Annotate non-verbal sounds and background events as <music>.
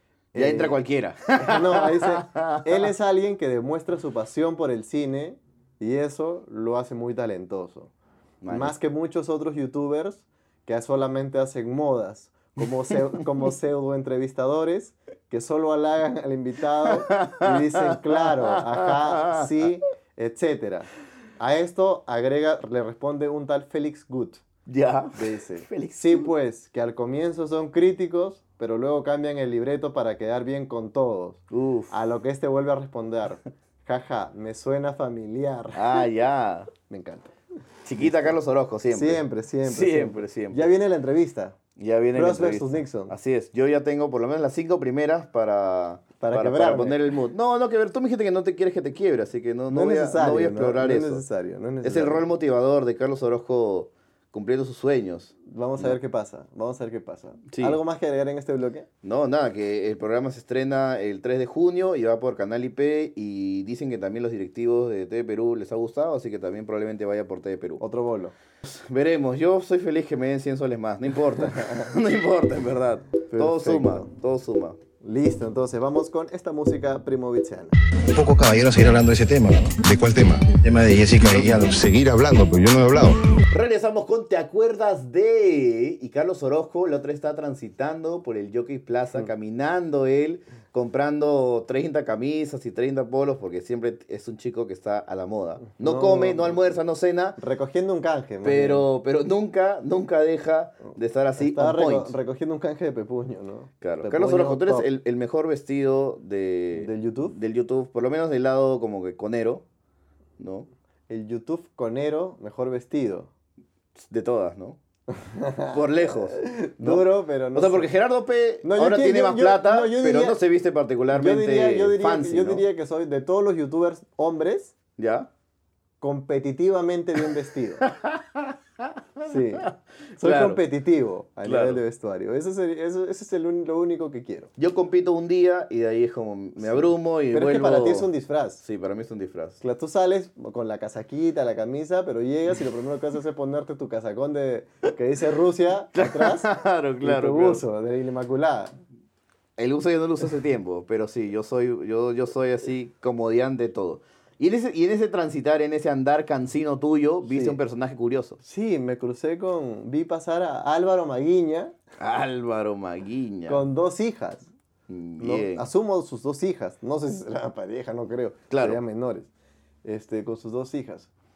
ya Eh, entra cualquiera. <laughs> No, <laughs> ahí dice, él es alguien que demuestra su pasión por el cine y eso lo hace muy talentoso. Man, Más que muchos otros youtubers que solamente hacen modas, <laughs> como, pseu- como pseudo entrevistadores que solo halagan al invitado y dicen claro, ajá, sí, etc. A esto agrega, le responde un tal Félix Gut. Ya. Le dice, Félix. sí pues, que al comienzo son críticos, pero luego cambian el libreto para quedar bien con todos. Uf. A lo que este vuelve a responder, jaja, me suena familiar. Ah, ya. Me encanta. Chiquita Carlos Orozco, siempre. Siempre, siempre. Siempre, siempre. Ya viene la entrevista. Ya viene la Cross versus entrevista. Nixon. Así es. Yo ya tengo por lo menos las cinco primeras para, Para para, quebrarme. poner el mood. No, no, que ver. Tú me dijiste que no te quieres que te quiebre, así que no, no, voy, a, no voy a explorar no eso. Es necesario, no es es necesario. el rol motivador de Carlos Orozco cumpliendo sus sueños. Vamos a ver qué pasa. Vamos a ver qué pasa. Sí. ¿Algo más que agregar en este bloque? No, nada, que el programa se estrena el 3 de junio y va por Canal IP y dicen que también los directivos de TV Perú les ha gustado, así que también probablemente vaya por TV Perú. Otro bolo. Veremos, yo soy <laughs> feliz que me den 100 soles más, no importa, no importa, en verdad. Todo Perfecto. suma, todo suma. Listo, entonces vamos con esta música primovichiana. Pocos caballeros seguir hablando de ese tema, ¿no? ¿De cuál tema? El tema de Jessica y al seguir hablando, pues yo no he hablado. Regresamos con ¿Te acuerdas de? Y Carlos Orozco, la otra está transitando por el Jockey Plaza, Mm. caminando él, comprando 30 camisas y 30 polos, porque siempre es un chico que está a la moda. No, No. come, no almuerza, no cena, Recogiendo un canje, más pero, pero nunca, nunca deja de estar bien. así Estaba on reco- point. recogiendo un canje de pepuño, ¿no? Claro. Pepuño Carlos Orozco, tú eres top. el, el mejor vestido de, ¿Del YouTube? del YouTube, por lo menos del lado como que conero, ¿no? El YouTube conero mejor vestido. De todas, <laughs> ¿no? Por lejos. ¿no? Duro, pero no o sea, sé. porque Gerardo P. No, yo ahora que- tiene yo- más yo- plata, no, yo pero diría- no se viste yo particularmente diría, yo diría, fancy, yo ¿no? diría que soy de todos los youtubers hombres ¿Ya? competitivamente <laughs> bien vestido. Sí, soy Claro. competitivo a Claro. nivel de vestuario. Eso es, el- eso, eso es el un- lo único que quiero. Yo compito un día y de ahí es como me abrumo y Pero es que vuelvo- para ti es un disfraz. Sí, para mí es un disfraz. Claro, tú sales con la casaquita, la camisa, pero llegas y lo primero que haces es ponerte tu casacón de, que dice Rusia <laughs> atrás. <laughs> Claro, y claro, tu claro. buzo de la Inmaculada. El uso yo no lo uso hace tiempo, pero sí, yo soy, yo, yo soy así comodián de todo. Y en, ese, y en ese transitar, en ese andar cansino tuyo, viste Sí. un personaje curioso. Sí, me crucé con, vi pasar a Álvaro Maguiña Álvaro Maguiña. con dos hijas. ¿no? Bien. Asumo sus dos hijas. No sé si será pareja, no creo. Claro. Serían menores. Este, con sus dos hijas.